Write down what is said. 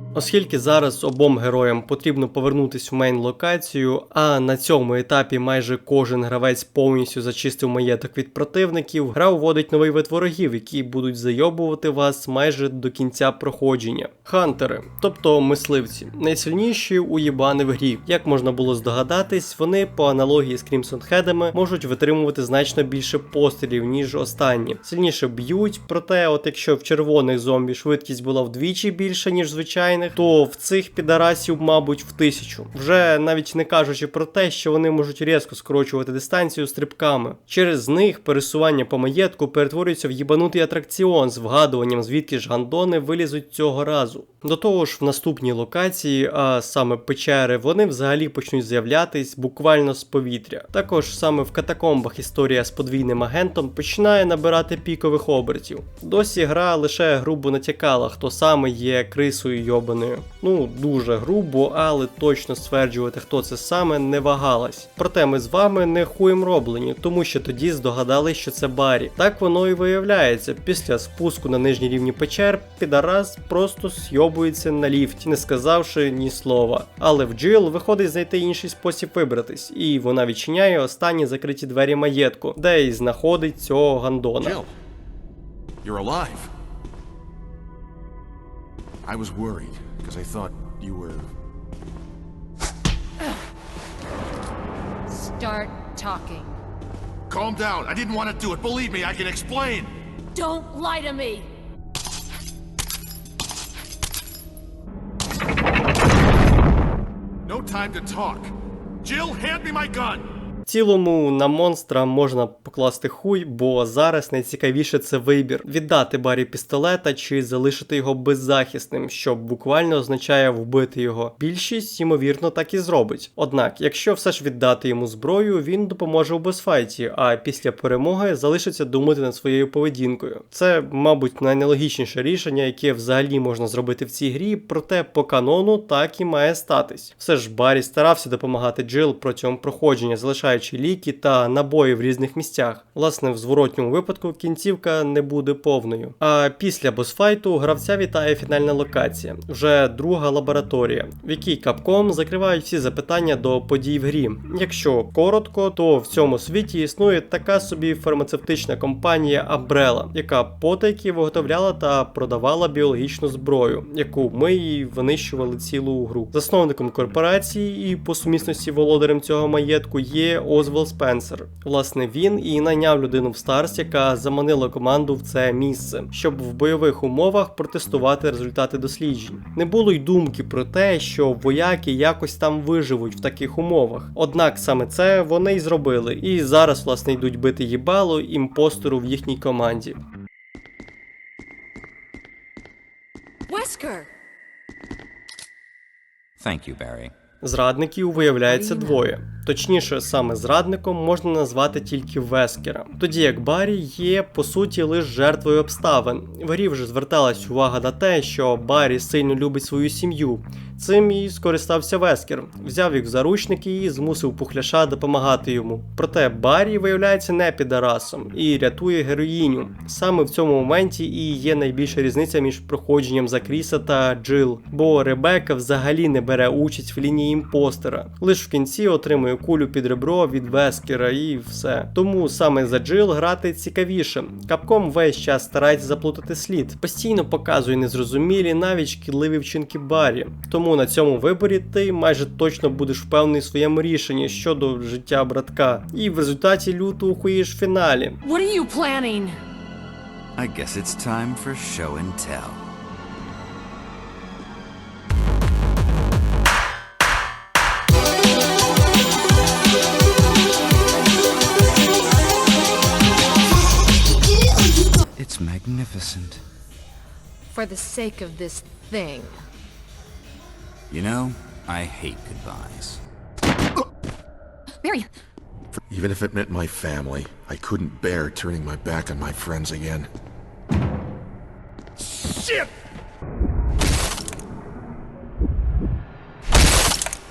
Оскільки зараз обом героям потрібно повернутись в мейн локацію, а на цьому етапі майже кожен гравець повністю зачистив маєток від противників, гра вводить новий вид ворогів, які будуть зайобувати вас майже до кінця проходження. Хантери, тобто мисливці, найсильніші уїбани в грі. Як можна було здогадатись, вони по аналогії з Crimson Хедами можуть витримувати значно більше пострілів, ніж останні. Сильніше б'ють, проте, от якщо в червоних зомбі швидкість була вдвічі більша, ніж звичайних, то в цих підарасів, мабуть, в тисячу. Вже навіть не кажучи про те, що вони можуть різко скорочувати дистанцію стрибками. Через них пересування по маєтку перетворюється в їбанутий атракціон з вгадуванням, звідки ж гандони вилізуть цього разу. До того ж, в наступній локації, а саме печери, вони взагалі почнуть з'являтись буквально з повітря. Також саме в катакомбах історія з подвійним агентом починає набирати пікових обертів. Досі гра лише грубо натякала, хто саме є крисою йобаною. Ну, дуже грубо, але точно стверджувати, хто це саме, не вагалась. Проте ми з вами не хуєм роблені, тому що тоді здогадались, що це Барі. Так воно і виявляється. Після спуску на нижні рівні печер, підарас просто сйобується на ліфті, не сказавши ні слова. Але в Джил виходить знайти інший спосіб вибратись, і вона відчиняє останні закриті двері маєтку, де й знаходить цього гандона. Jill, you're alive. I was worried because I thought you were. Start talking. Calm down. I didn't want to do it. Believe me, I can explain. Don't lie to me! No time to talk. Jill, hand me my gun. В цілому на монстра можна покласти хуй, бо зараз найцікавіше це вибір: віддати Барі пістолета чи залишити його беззахисним, що буквально означає вбити його. Більшість, ймовірно, так і зробить. Однак, якщо все ж віддати йому зброю, він допоможе у босфайті, а після перемоги залишиться думати над своєю поведінкою. Це, мабуть, найнелогічніше рішення, яке взагалі можна зробити в цій грі, проте по канону так і має статись. Все ж Барі старався допомагати Джил протягом проходження, залишаючи ліки та набої в різних місцях. Власне, в зворотньому випадку кінцівка не буде повною. А після босфайту гравця вітає фінальна локація, вже друга лабораторія, в якій капком закривають всі запитання до подій в грі. Якщо коротко, то в цьому світі існує така собі фармацевтична компанія Umbrella, яка потайки виготовляла та продавала біологічну зброю, яку ми і винищували цілу гру. Засновником корпорації і по сумісності володарем цього маєтку є Озвел Спенсер. Власне, він і найняв людину в Старс, яка заманила команду в це місце, щоб в бойових умовах протестувати результати досліджень. Не було й думки про те, що вояки якось там виживуть в таких умовах. Однак саме це вони й зробили, і зараз, власне, йдуть бити їбало імпостеру в їхній команді. Wesker! Thank you, Barry. Зрадників виявляється двоє. Точніше, саме зрадником можна назвати тільки Вескера. Тоді як Барі є по суті лише жертвою обставин. В вже зверталась увага на те, що Барі сильно любить свою сім'ю. Цим і скористався Вескер, взяв їх в заручники і змусив пухляша допомагати йому. Проте Барі виявляється не підарасом і рятує героїню. Саме в цьому моменті і є найбільша різниця між проходженням за Кріса та Джил, бо Ребека взагалі не бере участь в лінії імпостера, лише в кінці отримує отримує кулю під ребро від Вескера і все. Тому саме за Джил грати цікавіше. Капком весь час старається заплутати слід, постійно показує незрозумілі, навіть шкідливі вчинки Баррі. Тому на цьому виборі ти майже точно будеш впевнений в своєму рішенні щодо життя братка. І в результаті люто ухуєш в фіналі. What are you planning? I guess it's time for show and tell. Magnificent. For the sake of this thing. You know, I hate goodbyes. Mary, Even if it meant my family, I couldn't bear turning my back on my friends again. Shit!